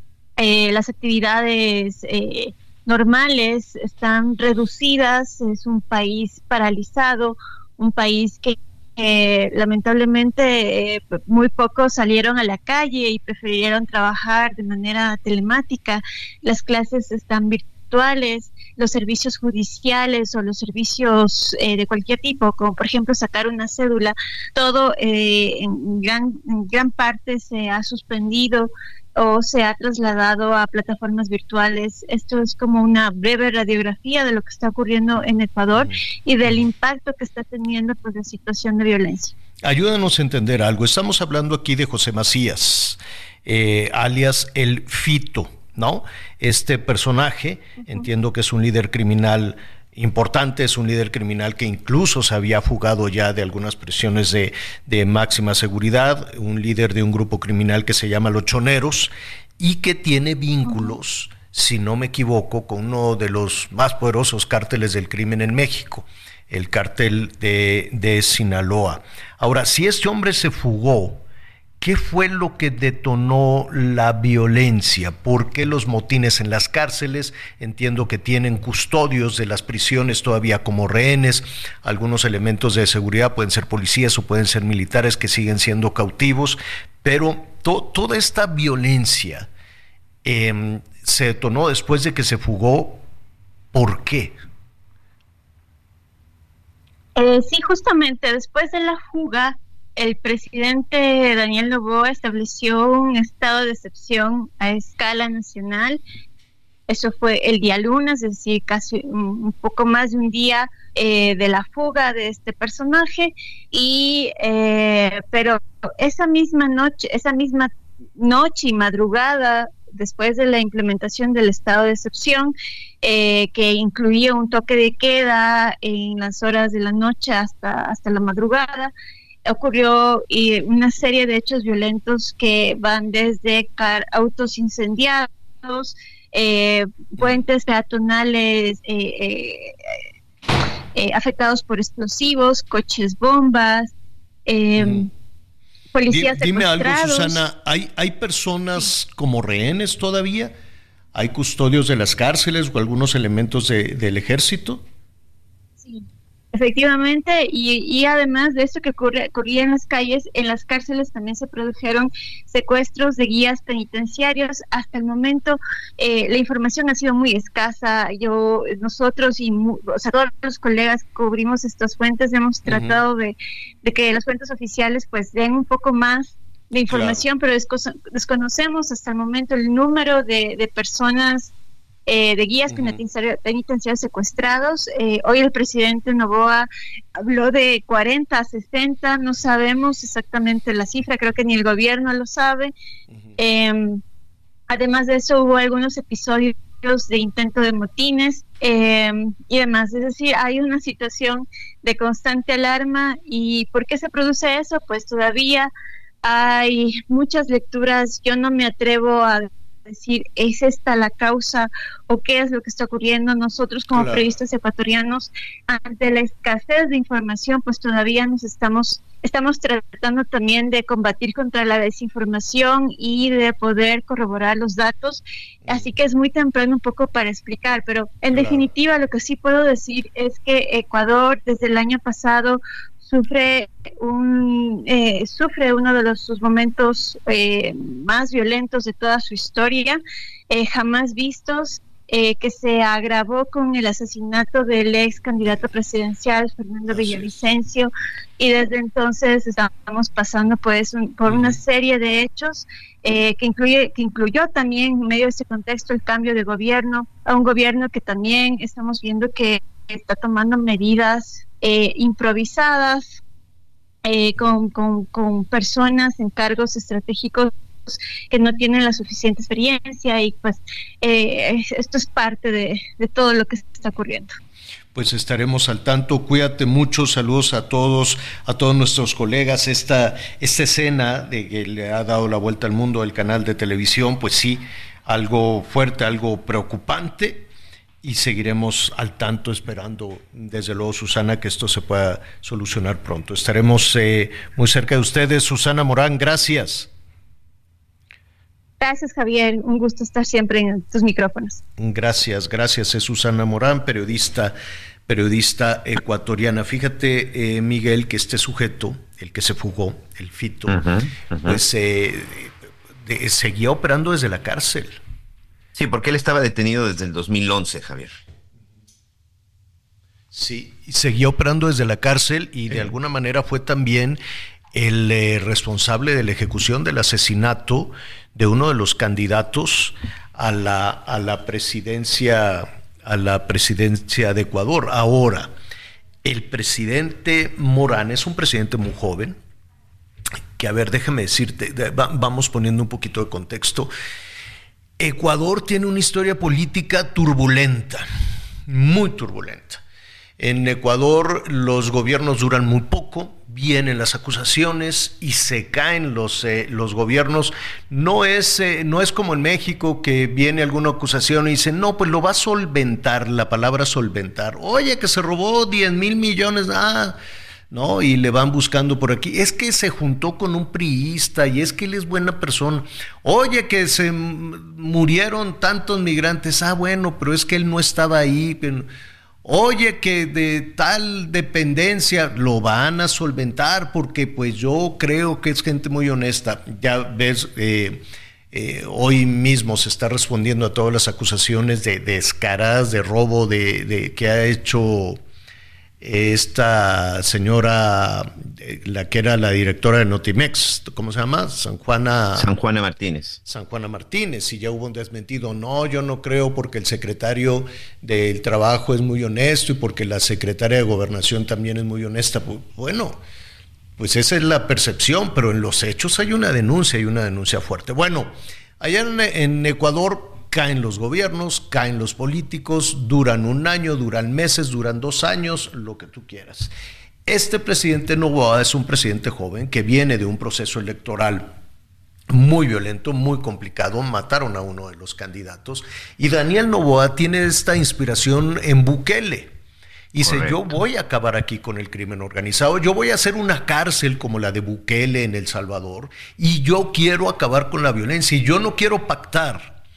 eh, las actividades eh, normales están reducidas, es un país paralizado, un país que lamentablemente eh, muy pocos salieron a la calle y prefirieron trabajar de manera telemática. Las clases están virtuales, los servicios judiciales o los servicios eh, de cualquier tipo, como por ejemplo sacar una cédula, todo eh, en, gran, en gran parte se ha suspendido o se ha trasladado a plataformas virtuales. Esto es como una breve radiografía de lo que está ocurriendo en Ecuador y del impacto que está teniendo pues la situación de violencia. Ayúdanos a entender algo. Estamos hablando aquí de José Macías, eh, alias el Fito, ¿no? Este personaje, entiendo que es un líder criminal importante, es un líder criminal que incluso se había fugado ya de algunas prisiones de, máxima seguridad, un líder de un grupo criminal que se llama Los Choneros y que tiene vínculos, si no me equivoco, con uno de los más poderosos cárteles del crimen en México, el cártel de, de Sinaloa. Ahora, si este hombre se fugó, ¿Qué fue lo que detonó la violencia? ¿Por qué los motines en las cárceles? Entiendo que tienen custodios de las prisiones todavía como rehenes. Algunos elementos de seguridad pueden ser policías o pueden ser militares que siguen siendo cautivos. Pero toda esta violencia em, se detonó después de que se fugó. ¿Por qué? Eh, sí, justamente después de la fuga el presidente Daniel Novoa estableció un estado de excepción a escala nacional. Eso fue el día lunes, es decir, casi un, poco más de un día eh, de la fuga de este personaje. Y eh, pero esa misma noche, esa misma noche y madrugada después de la implementación del estado de excepción, eh, que incluía un toque de queda en las horas de la noche hasta, hasta la madrugada, ocurrió y una serie de hechos violentos que van desde autos incendiados, eh, puentes peatonales eh, eh, afectados por explosivos, coches bombas, policías Dime algo, Susana, ¿hay, ¿hay personas como rehenes todavía? ¿Hay custodios de las cárceles o algunos elementos del ejército? Sí. Efectivamente, y, además de esto que ocurre, ocurría en las calles, en las cárceles también se produjeron secuestros de guías penitenciarios. Hasta el momento eh, la información ha sido muy escasa. Yo, nosotros y o sea, todos los colegas que cubrimos estas fuentes hemos tratado de, que las fuentes oficiales pues den un poco más de información, pero desconocemos hasta el momento el número de, de personas eh, de guías penitenciarios, secuestrados. Eh, hoy el presidente Novoa habló de 40 a 60, no sabemos exactamente la cifra, creo que ni el gobierno lo sabe. Em, además de eso, hubo algunos episodios de intento de motines eh, y demás. Es decir, hay una situación de constante alarma y ¿por qué se produce eso? Pues todavía hay muchas lecturas, yo no me atrevo a decir, ¿es esta la causa o qué es lo que está ocurriendo? Nosotros como periodistas ecuatorianos, ante la escasez de información, pues todavía nos estamos Estamos tratando también de combatir contra la desinformación y de poder corroborar los datos, así que es muy temprano un poco para explicar, pero en definitiva lo que sí puedo decir es que Ecuador desde el año pasado sufre un eh, sufre uno de los sus momentos eh, más violentos de toda su historia eh, jamás vistos eh, que se agravó con el asesinato del ex candidato presidencial Fernando Villavicencio. Y desde entonces estamos pasando pues por una serie de hechos eh, que incluye que incluyó también en medio de ese contexto el cambio de gobierno a un gobierno que también estamos viendo que está tomando medidas eh, improvisadas con, con, con personas en cargos estratégicos que no tienen la suficiente experiencia y pues eh, esto es parte de, todo lo que está ocurriendo pues estaremos al tanto. Cuídate mucho, saludos a todos, a todos nuestros colegas. Esta, esta escena de que le ha dado la vuelta al mundo el canal de televisión, pues sí, algo fuerte, algo preocupante. Y seguiremos al tanto esperando, desde luego, Susana, que esto se pueda solucionar pronto. Estaremos eh, muy cerca de ustedes. Susana Morán, gracias. Gracias, Javier. Un gusto estar siempre en tus micrófonos. Gracias, gracias. Es Susana Morán, periodista, periodista ecuatoriana. Fíjate, eh, Miguel, que este sujeto, el que se fugó, el Fito, pues eh, seguía operando desde la cárcel. Sí, porque él estaba detenido desde el 2011, Javier. Sí, seguía operando desde la cárcel y de alguna manera fue también el eh, responsable de la ejecución del asesinato de uno de los candidatos a la, a la presidencia a la presidencia de Ecuador. Ahora, el presidente Morán es un presidente muy joven, que a ver, déjame decirte, vamos poniendo un poquito de contexto. Ecuador tiene una historia política turbulenta, muy turbulenta. En Ecuador los gobiernos duran muy poco, vienen las acusaciones y se caen los, eh, los gobiernos. No es, eh, no es como en México que viene alguna acusación y dicen, no, pues lo va a solventar, la palabra solventar. Oye, que se robó 10 mil millones, ah, ¿no? Y le van buscando por aquí. Es que se juntó con un priista y es que él es buena persona. Oye, que se murieron tantos migrantes, ah, bueno, pero es que él no estaba ahí. Oye, que de tal dependencia lo van a solventar porque pues yo creo que es gente muy honesta. Ya ves, eh, eh, hoy mismo se está respondiendo a todas las acusaciones de, descaradas de robo de que ha hecho esta señora, eh, la que era la directora de Notimex, ¿cómo se llama? San Juana. San Juana Martínez. San Juana Martínez, y ya hubo un desmentido. No, yo no creo porque el secretario del Trabajo es muy honesto y porque la secretaria de Gobernación también es muy honesta. Bueno, pues esa es la percepción, pero en los hechos hay una denuncia, hay una denuncia fuerte. Bueno, allá en Ecuador caen los gobiernos, caen los políticos, duran un año, duran meses, duran dos años, lo que tú quieras. Este presidente Novoa es un presidente joven que viene de un proceso electoral muy violento, muy complicado, mataron a uno de los candidatos. Y Daniel Novoa tiene esta inspiración en Bukele. Y dice, yo voy a acabar aquí con el crimen organizado, yo voy a hacer una cárcel como la de Bukele en El Salvador. Y yo quiero acabar con la violencia. Y yo no quiero pactar